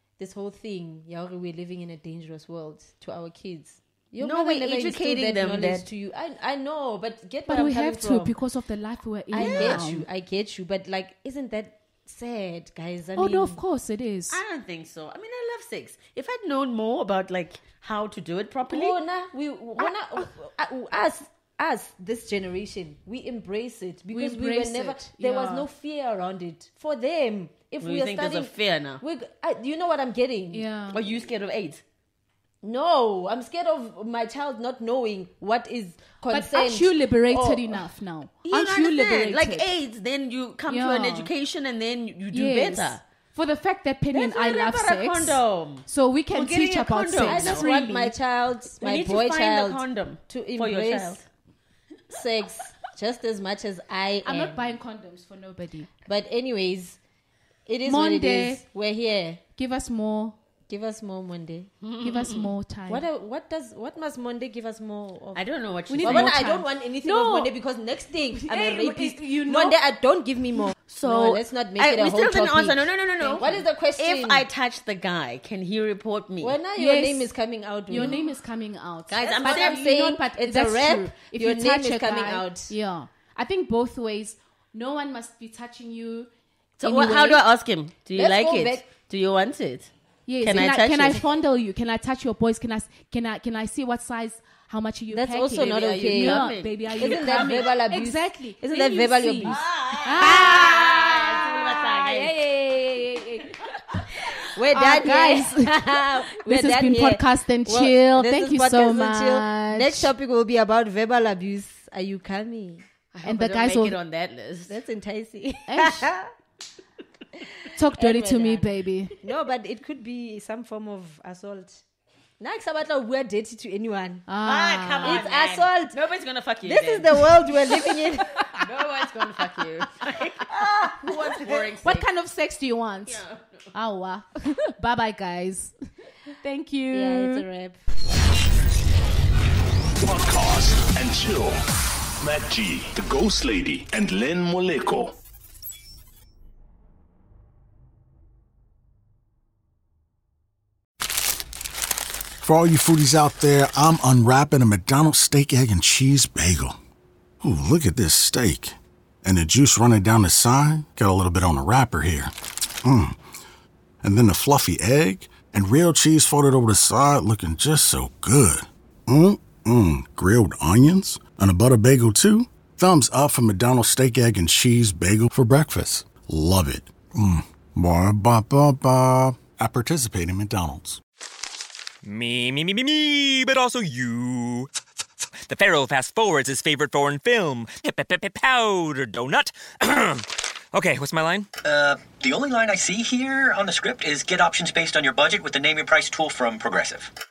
this whole thing. Yeah, we're living in a dangerous world to our kids. Your No, mother we're never instilled educating that them knowledge that- to you. I I know, but get But what we I'm coming have to from. because of the life we're in. I now. get you. I get you. But like, isn't that sad, guys? I Oh mean, no, of course it is. I don't think so. I mean, I love sex. If I'd known more about like how to do it properly, Oh, nah, we wanna us us this generation we embrace it because we, embrace were never it, there was yeah. no fear around it for them. If Well, we you are think there's a studying fear now? we, I, you know what I'm getting? yeah. are you scared of AIDS? No, I'm scared of my child not knowing what is consent. But aren't you liberated or- enough now? Oh. You aren't you understand? liberated? Like AIDS, then you come to an Yeah. education and then you do Yes. better. For the fact that Penny and That's I why love about a sex, condom. so we can We're getting teach a about condom. I sex. just really. want my child, my you need boy to find child, a condom to for your embrace child. sex just as much as I I'm am. not buying condoms for nobody. but anyways, it is what it Monday. is. We're here. Give us more. Give us more Monday. Give us more time. What are- what does what must Monday give us more of? I don't know what We you need Well, need. more when I time. don't want anything No. of Monday because next thing I'm a Hey, rapist. you know- Monday, I don't give me more. So No, let's not make I- it a we whole still didn't topic. answer. No, no, no, no, no. What is the question? If I touch the guy, can he report me? When your Yes. name is coming out, Your Winnie. name is coming out. Guys, I'm what saying- Mm-hmm. I'm You know, saying, but it's that's a rap. true. If your you name touch is a coming guy- out. Yeah. I think both ways. No one must be touching you. so in what, how ways- do I ask him? Do you Let's like go it? back- Do you want it? Yes. Can Can, I I, touch can it? I fondle you? Can I touch your boys? Can I s- can I can I see what size how much are you That's packing? also not Baby, are you okay. not- coming? baby, are you Isn't that coming? verbal abuse? Exactly. Isn't Then that you verbal see. abuse? Ah, yeah, guys. yeah, yeah, yeah, yeah, yeah. We're Ah, done, guys. guys. This has been Podcast and Chill. Thank you so much. Next topic will be about verbal abuse. Are you coming? I And hope the I don't guys make will- it on that list. That's enticing. Ash. Talk dirty to me, done. baby. no, but it could be some form of assault. Next about we're dirty to anyone. Ah, Ah, come on. It's man. assault. Nobody's gonna fuck you. This is the world we're living in. Ah. the no one's gonna fuck you. Who wants boring sex? what kind of sex do you want? Ah, wow. bye bye, guys. Thank you. yeah, it's a wrap. Podcast and Chill. Matt G, The Ghost Lady, and Len Moleko. For all you foodies out there, I'm unwrapping a McDonald's steak, egg, and cheese bagel. Ooh, look at this steak. And the juice running down the side, got a little bit on the wrapper here. Mmm. And then the fluffy egg and real cheese folded over the side, looking just so good. Mmm, mmm. Grilled onions and a butter bagel too. Thumbs up for McDonald's steak, egg, and cheese bagel for breakfast. Love it. Mmm. Ba ba ba ba. I participate in McDonald's. Me, me, me, me, me, but also you. The Pharaoh fast forwards his favorite foreign film, Powder Donut. okay, what's my line? Uh, the only line I see here on the script is get options based on your budget with the name your price tool from Progressive.